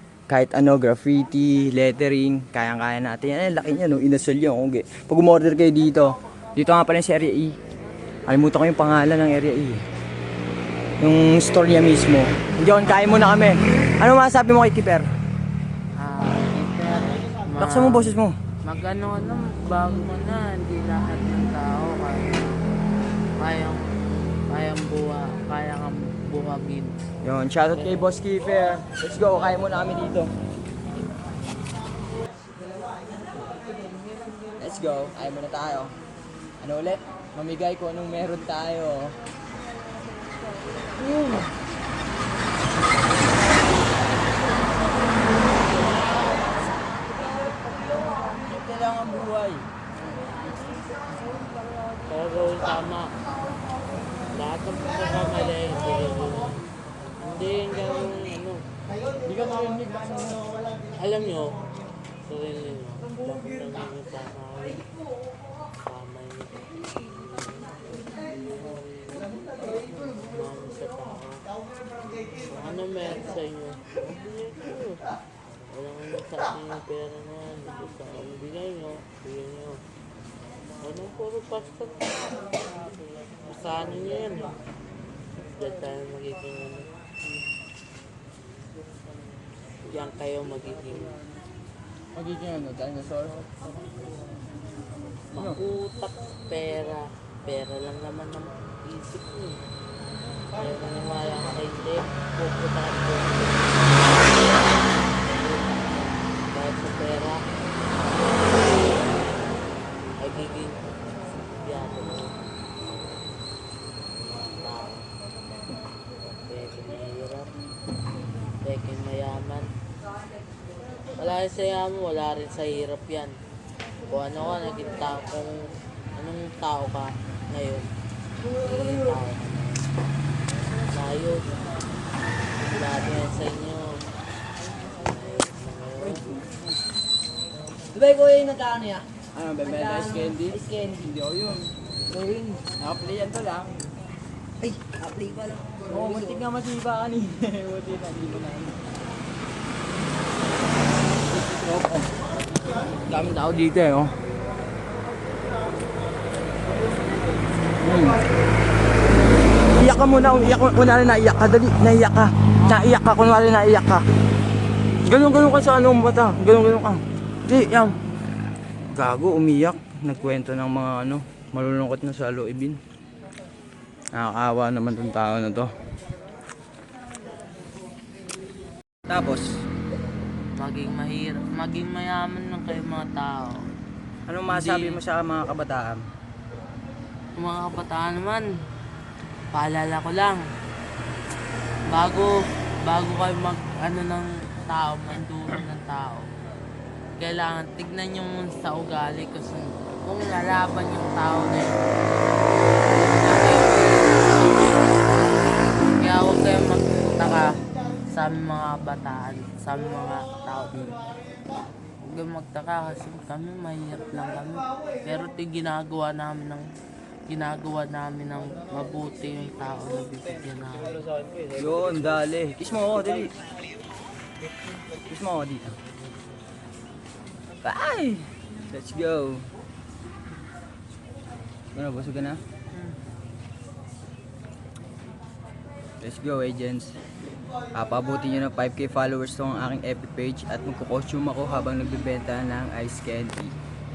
Kahit ano, graffiti, lettering, kayang-kaya natin. Yan, laki niya, no? Inasal yun. Gi- Pag umorder kayo dito, dito nga pala sa Area E. Kalimutan ko yung pangalan ng Area E. Yung store niya mismo. Diyon, kain muna kami. Ano masasabi mo kay Kiper? Ah, Peter, ma- Laksan mo boses mo. Magano ano, bago mo na, hindi lahat ng tao kaya kayang kayang buha, kaya kang buhagin. Yun, shoutout kay Boss Kiper. Let's go, kain muna kami dito. Let's go, kain muna tayo. Ano ulit? Mamigay ko anong meron tayo. Mm. Lang ang buhay. Pero tama. Lahat ng pagkakamali, hindi yung gawin ano. Hindi ka marinig, Alam nyo, sarili nyo, bakit ang mga tama tama yun. Mami sa tao. Kung ano meron sa inyo, bigay ko. Walang ano sa akin yung pera na sa akin, bigay nyo, bigay nyo. Anong puro pasta na? Sa ano nyo yan. Diyan tayo magiging ano. yan kayo magiging Magiging ano, dinosaur? utak, pera. Pera lang naman ang isip niyo. Kaya maniwala ka kay hindi, pupunta po. Dahil sa pera, magiging biyado mo. Tao. Peke mayaman. Wala rin wala rin sa hirap yan. Kung ano ka, naging tao, kung anong tao ka ngayon, naging tao ka na. Tayo, lahat yan sa inyo. Di ba ikaw yung nag-ano ya? Ano, bebenta ice candy? Ice candy. Hindi ako yun. Ikaw yun. Nakaplay yan to lang. Ay, apply pa lang. Oo, muntik nga masiba kanina. Buti na, dito na. Oo. Dami tao dito eh, oh. Hmm. Ka muna, iyak mo, kunwari naiyak ka, dali, naiyak ka. Naiyak ka, kunwari naiyak ka. Ganun, ganun ka sa ano mata, ganun, ganun ka. Di, yan. Gago, umiyak. Nagkwento ng mga ano, malulungkot na sa loibin. Nakakaawa naman tong tao na to. Tapos, Maging mahirap, maging mayaman lang kayo mga tao. anong masabi Hindi. mo sa mga kabataan? Mga kabataan naman, paalala ko lang, bago, bago kayo mag, ano ng tao, manduro ng tao, kailangan tignan nyo sa ugali kasi kung lalaban yung tao na yun. Kaya huwag kayong magtaka sa mga bataan, sa mga tao dun. Huwag kayong magtaka kasi kami mahirap lang kami. Pero ito ginagawa namin ng ginagawa namin ng mabuti yung tao na bibigyan namin. Yun, dali. Kiss mo ako, dali. Kiss mo ako dito. Bye! Let's go. Ano, busog ka na? Let's go, agents. Papabuti nyo ng 5k followers to aking FB page at magkukostume ako habang nagbibenta ng ice candy.